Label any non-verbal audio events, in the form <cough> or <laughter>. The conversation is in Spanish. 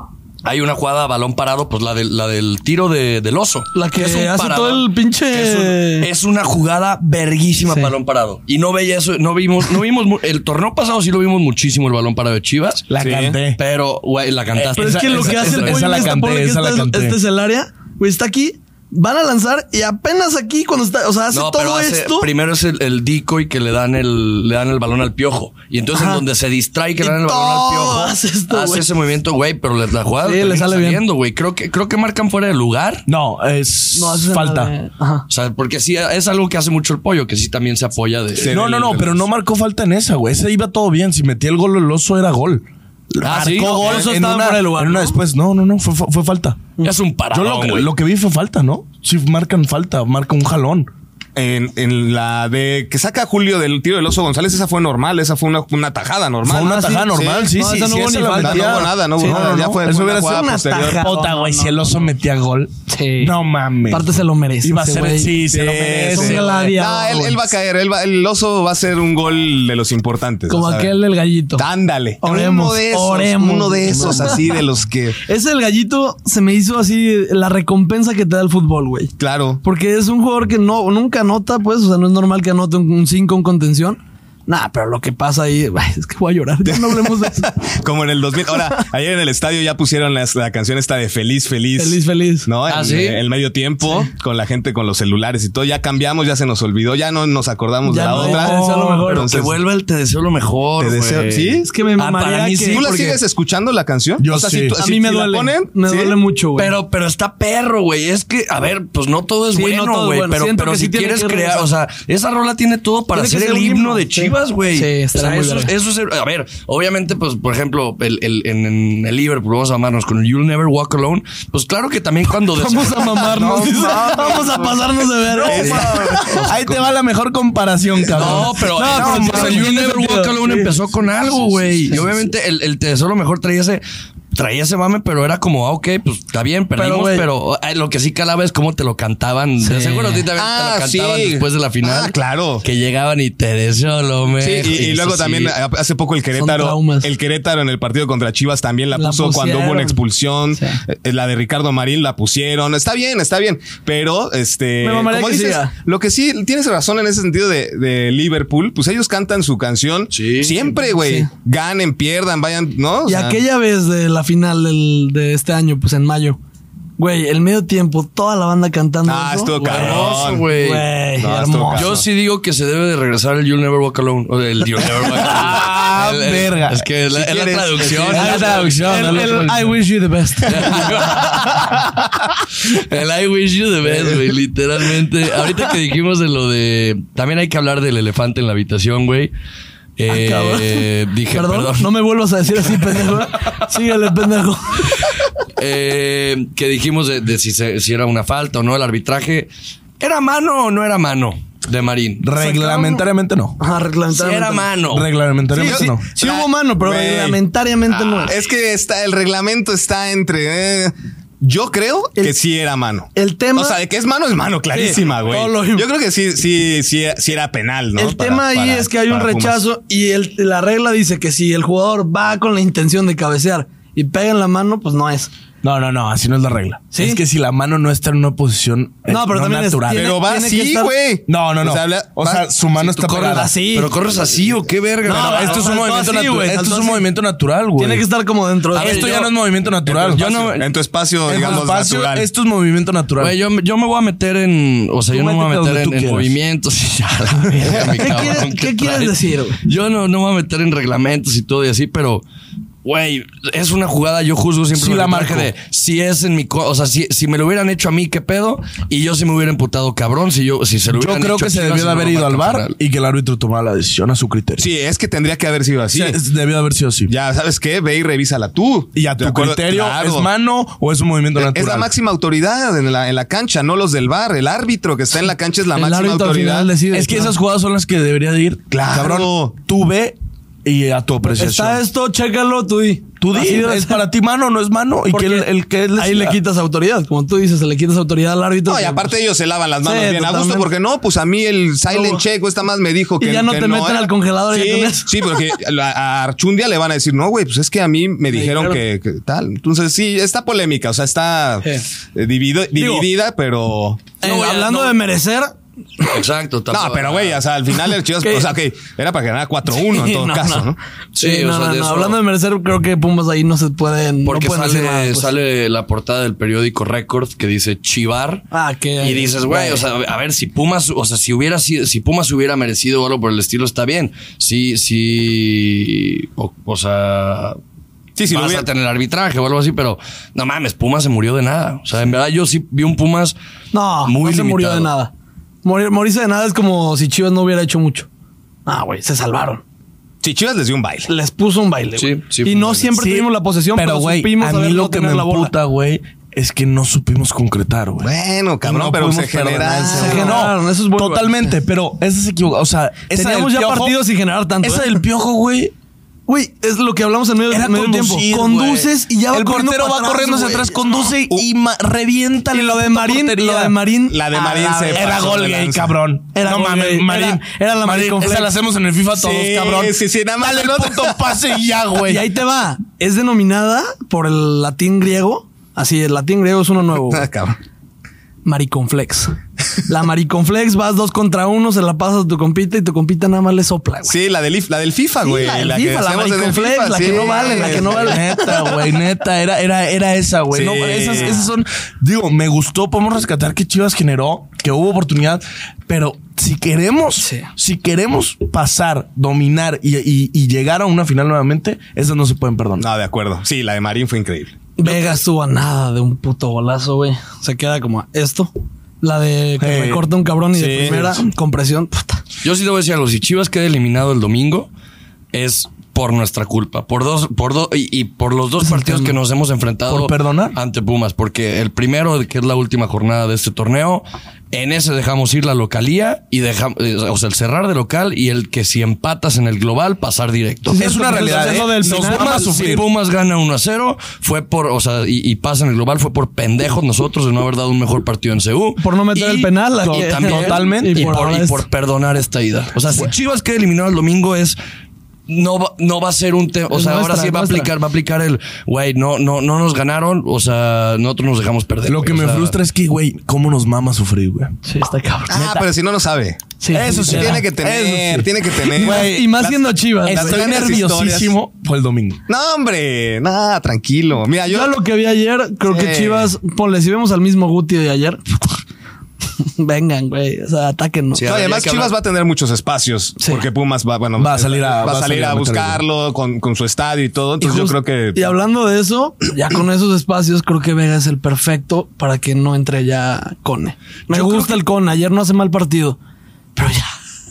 Hay una jugada a balón parado, pues la del, la del tiro de- del oso. La que un hace todo el pinche- que Es, un- es una jugada verguísima Sí. balón parado. Y no veía eso, no vimos, no vimos, mu- el torneo pasado sí lo vimos muchísimo el balón parado de Chivas. La Sí. canté. Pero, güey, la cantaste. Eh. Pero es que lo esa- que hace el esa- pollo esa la en esta, canté, ponle que esa la esta es- canté. este es el área, güey, está aquí, van a lanzar y apenas aquí cuando está, o sea, hace No, pero todo hace- esto. primero es el, el decoy que le dan el, le dan el balón al piojo. Y entonces Ajá. en donde se distrae que Y le dan el balón todo al piojo. hace esto, güey. ese movimiento, güey, pero le- la jugada Sí, termina le sale bien. saliendo, güey. Creo que, creo que marcan fuera de lugar. No, es No, hace falta. nada, eh. Ajá. O sea, porque sí, es algo que hace mucho el pollo, que sí también se apoya de. Sí. No, no, no, pero no marcó falta en esa, güey. Esa iba todo bien. Si metía el gol, el oso era gol. Ah, Marcó sí. gol Eso en estaba una, fuera de lugar, en una ¿no? después. No, no, no, fue, fue- fue falta. Es un Yo parado. lo, que- lo que vi fue falta, ¿no? Si marcan falta, marca un jalón. En, en la de que saca Julio del tiro del oso González, esa fue normal, esa fue una, una tajada normal. fue una sí, tajada sí. normal, sí, Ah, No, sí. esa no sí, hubo esa ni la falta. metía. No hubo nada, no hubo Sí, nada, ya fue- Eso fue una hubiera sido jugada una posterior. tajada. Puta, No, güey, no, si el oso metía gol. Sí. No mames. Aparte se lo merece Iba a ese ser, güey. sí, se lo Sí, merece. sí. güey. Era la- Ah, él, él va a caer, él va- el oso va a ser un gol de los importantes. Como vas a ver. aquel del gallito. Ándale. Oremos, uno de esos, oremos. uno de esos así de los que. Ese del gallito se me hizo así la recompensa que te da el fútbol, güey. Claro. Porque es un jugador que no, nunca anota, pues. O sea, no es normal que anote un 5 en contención. Nah, pero lo que pasa ahí, <laughs> es que voy a llorar. Ya no hablemos de eso. <laughs> Como en el 2000. Ahora, ayer en el estadio ya pusieron las- la canción esta de Feliz, Feliz. Feliz, feliz. ¿No? Ah, en, ¿sí? en el medio tiempo, con la gente con los celulares y todo. Ya cambiamos, ya se nos olvidó, ya no nos acordamos Ya de la no, otra. te deseo lo mejor. Pero Entonces, que vuelva el te deseo lo mejor. Te güey. deseo- sí, es que me Ah, para mamaría mí que- sí, ¿Tú la porque- sigues escuchando la canción? Yo sea, sí. si tú- A si- mí me si la duele. ponen, me ¿sí? duele mucho, güey. Pero, pero está perro, güey. Es que, a ver, pues no todo es Sí, no bueno, todo es güey. bueno. Pero, Siento pero que si sí tiene quieres que crear, o sea, regresar. esa rola tiene todo para Tiene que ser el ser un himno, himno, de sí. Chivas, güey. Sí, o estará sea, muy eso, verga. eso es el- A ver, obviamente, pues, por ejemplo, el, el- en, en el Liverpool, vamos a amarnos con el You'll Never Walk Alone. Pues claro que también cuando <laughs> Vamos <laughs> a mamarnos. <laughs> No dice. mames, vamos a pasarnos de ver. Ahí te va la mejor comparación, cabrón. No, pero, No, no, pero pero sí, el You tiene Never sentido. Walk Alone Sí. empezó con algo, güey. y obviamente el, el Tesoro mejor traía ese. traía ese mame, pero era como, ah, ok, pues está bien, perdimos, güey. pero, ay, lo que sí calaba es cómo te lo cantaban. De seguro a ti también Ah, te lo cantaban sí. después de la final. Ah, claro. Que llegaban y te deseo lo Sí, mejor. y, y eso luego sí. también eh, a- hace poco el Querétaro, traumas. el Querétaro en el partido contra Chivas también la, La puso cuando hubo una pusieron. expulsión, Sí. Eh, la de Ricardo Marín la pusieron, está bien, está bien, pero este, Me mamaría como que dices, siga. lo que sí tienes razón en ese sentido de, de Liverpool, pues ellos cantan su canción Sí. siempre, güey, Sí. ganen, pierdan, vayan, ¿no? O Y sea, aquella vez de la final del- de este año, pues en mayo, güey, el medio tiempo, toda la banda cantando. Ah, eso, estuvo güey, Hermoso, cabrón. güey. Güey, No, estuvo hermoso. Yo sí digo que se debe de regresar el You'll Never Walk Alone. O el You'll Never Walk Alone. Ah, El- el- verga. Es que es la, Si es la quieres, traducción. sí. es la Ah, traducción. El- no la el I traducción. wish you the best. <laughs> <laughs> el I wish you the best, güey, literalmente. Ahorita que dijimos de lo de. También hay que hablar del elefante en la habitación, güey. Eh, cabrón. dije, perdón, perdón. no me vuelvas a decir así, pendejo. Síguele, pendejo. <laughs> Eh, que dijimos de, de si, se- si era una falta o no el arbitraje. ¿Era mano o no era mano de Marín? Reglamentariamente no. Ajá, Si reglamentariamente. era mano. Reglamentariamente Sí, no. Ah, Sí hubo mano, pero Güey. Ah, reglamentariamente no. Es que está, el reglamento está entre. eh, yo creo que El- sí era mano. el tema- O sea, de que es mano es mano, clarísima, Sí, güey. todo lo mismo. yo creo que sí, sí, sí, sí era penal, ¿no? el Para- tema ahí para- es que hay un para Pumas. rechazo y el- la regla dice que si el jugador va con la intención de cabecear y pega en la mano, pues no es. No, no, no, así no es la regla. ¿Sí? Es que si la mano no está en una posición eh, No, pero también es- natural. tiene- Pero va tiene que así, estar- güey. No, no, no. O sea, habla- O va- sea, su mano tú está corres pegada. así. Pero corres así o qué verga. No, No, pero Esto es un saltó así, movimiento güey, natural. Esto saltó es un así. movimiento natural, güey. Tiene que estar como dentro de A ver, esto yo- ya no es movimiento natural. Entonces, yo no- En tu espacio, En tu digamos, espacio, natural. esto es movimiento natural. Güey, yo, yo me voy a meter en. O sea, Tú yo no me voy a métete meter donde en, tú en quieras. movimientos y a <laughs> la verga, mi ¿Qué cabrón, quieres- qué quieres traes? decir, güey? Yo no, no me voy a meter en reglamentos y todo y así, pero. Güey, es una jugada, yo juzgo siempre Sí el la arbitraje marco. de si es en mi, co- o sea, si, si me lo hubieran hecho a mí, qué pedo, y yo sí me hubiera emputado cabrón, si yo si se lo Yo hubieran creo hecho a que se Chivas, debió si de no haber lo ido al marcan bar penal. y que el árbitro tomara la decisión a su criterio. Sí, es que tendría que haber sido así. O sea, es- debió de haber sido así. Ya, ¿sabes qué? Ve y revísala tú. Y a ¿De tu acuerdo? criterio, Claro. ¿es mano o es un movimiento Es- natural? Es la máxima autoridad en la, en la cancha, no los del bar. El árbitro que está en la cancha es la El máxima árbitro al autoridad. final decide. Es que claro. esas jugadas son las que debería de ir. Claro. Cabrón, tú ve y a tu apreciación. Está esto, chécalo, tú di. Pues Tú di, Así debe es ser. para ti mano, no es mano. Y que Porque el, el que él ahí le decida. quitas autoridad, como tú dices, le quitas autoridad al árbitro. Eh, No, y que- aparte ellos se lavan las manos Sí, bien a gusto totalmente. porque no, pues a mí el silent No. check o esta más me dijo Y que ya no que te meten era. al congelador ya Sí, con eso. sí, <laughs> porque a a Archundia le van a decir, no, güey, pues es que a mí me dijeron que, dijeron. que tal. Entonces sí, está polémica, o sea, está Sí. eh, divido- Digo, dividida, pero... Eh, No, ya, hablando no. de merecer, Exacto, No, tampoco- pero güey, o sea, al final <laughs> el Chivas, ¿Qué? o sea, que era para ganar 4-1 en todo no, caso, no. ¿no? Sí, o no, sea, no, de no, eso- hablando de merecer, creo que Pumas ahí no se pueden. Porque no pueden sale, hacer nada, pues. sale la portada del periódico Record que dice Chivar. Ah, que- Y dices, güey, o sea, a ver, si Pumas, o sea, si hubiera sido, si Pumas hubiera merecido o algo por el estilo, está bien. Sí, sí. O, o sea. Sí, sí, lo vas hubiera- a tener arbitraje o algo así, pero no mames, Pumas se murió de nada. O sea, en verdad yo sí vi un Pumas. No, muy no se murió limitado. de nada. Morir- morirse de nada es como si Chivas no hubiera hecho mucho. Ah, güey, se salvaron. Sí, Chivas les dio un baile. Les puso un baile. Sí, güey. sí, fue y un no baile. siempre Sí, tuvimos la posesión, pero, güey, supimos a mí saber lo no que tener me la bola. emputa, güey, es que no supimos concretar, güey. Bueno, cabrón, Y pero pudimos se generaron. perdonar ese Se gol. generaron, eso es bueno. Totalmente, pero ese es equivocado. O sea, esa Teníamos del ya piojo- partidos sin generar tanto. Esa ¿eh? del piojo, güey, Güey, es lo que hablamos en medio, era en medio conducir, tiempo. güey. Conduces y ya va El corriendo portero para va corriendo hacia güey. atrás, conduce y ma- revienta Y la lo de puta Marín, portería. lo de Marín. La de a Marín se verga. Era pasó gol de gay, lanza. cabrón. Era no gol mames, gay. Marín. Era- era la Marín con Esa flex. la hacemos en el FIFA todos, Sí, cabrón. sí, sí, nada más Dale el el otro. puto pase y ya, güey. Y ahí te va. Es denominada por el latín griego. Así, el latín griego es uno nuevo. güey. <laughs> Ah, cabrón. <laughs> Mariconflex. La Mariconflex, vas dos contra uno, se la pasas a tu compita y tu compita nada más le sopla, güey. Sí, la del, if- la del FIFA, güey. la del que FIFA, la hacemos desde el Maricón FIFA, Flex, la que sí. no vale, la que no vale. Neta, güey, neta, era, era, era esa, güey. Sí. No, esas, esas son. Digo, me gustó, podemos rescatar que Chivas generó, que hubo oportunidad, pero si queremos, Sí. si queremos pasar, dominar y, y- y llegar a una final nuevamente, esas no se pueden perdonar. No, de acuerdo. Sí, la de Marín fue increíble. Vega estuvo a nada de un puto golazo, güey. Se queda como a esto. La de que Eh, recorta un cabrón y de sí. primera, compresión. Puta. Yo sí te voy a decir algo. Si Chivas queda eliminado el domingo, es por nuestra culpa, por dos, por dos y, y por los dos partidos que nos hemos enfrentado Por perdonar. ante Pumas, porque el primero que es la última jornada de este torneo, en ese dejamos ir la localía y dejamos, o sea, el cerrar de local y el que si empatas en el global pasar directo. Es una realidad. Entonces, eso ¿eh? del Nos penal- van a Pumas, si sufrir. Pumas gana 1 a 0, fue por, o sea, y, y pasa en el global, fue por pendejos nosotros de no haber dado un mejor partido en CU. Por no meter Y- el penal, y aquí. eh, también- Totalmente. Y Y por por, y ahora es- por perdonar esta ida. O sea, si Chivas queda eliminado el domingo es. No va, no va a ser un tema. O Es sea, nuestra, ahora sí va a nuestra. aplicar, va a aplicar el güey, no, no, no nos ganaron. O sea, nosotros nos dejamos perder. Lo güey, que o me sea, frustra es que, güey, cómo nos mama sufrir, güey. Sí, está cabrón. Ah, pero si no, no sabe. Sí, eso sí. Tiene que tener, tiene que tener. Güey, y más siendo Chivas. las- Estoy grandes nerviosísimo por el domingo. No, hombre, nada, tranquilo. Mira, Yo yo, a lo que vi ayer, creo Sí. que Chivas, ponle, si vemos al mismo Guti de ayer, <laughs> vengan, güey. O sea, atáquennos. Sí, No, y habría además que Chivas hablar. va a tener muchos espacios Sí. porque Pumas va, bueno, Va a salir a- va a, salir a meter el gol. buscarlo con, con su estadio y todo. Entonces Y yo just- creo que Y hablando de eso, ya con esos espacios, creo que Vega es el perfecto para que no entre ya Cone. Me Yo gusta creo el Cone. Ayer no hace mal partido. Pero ya.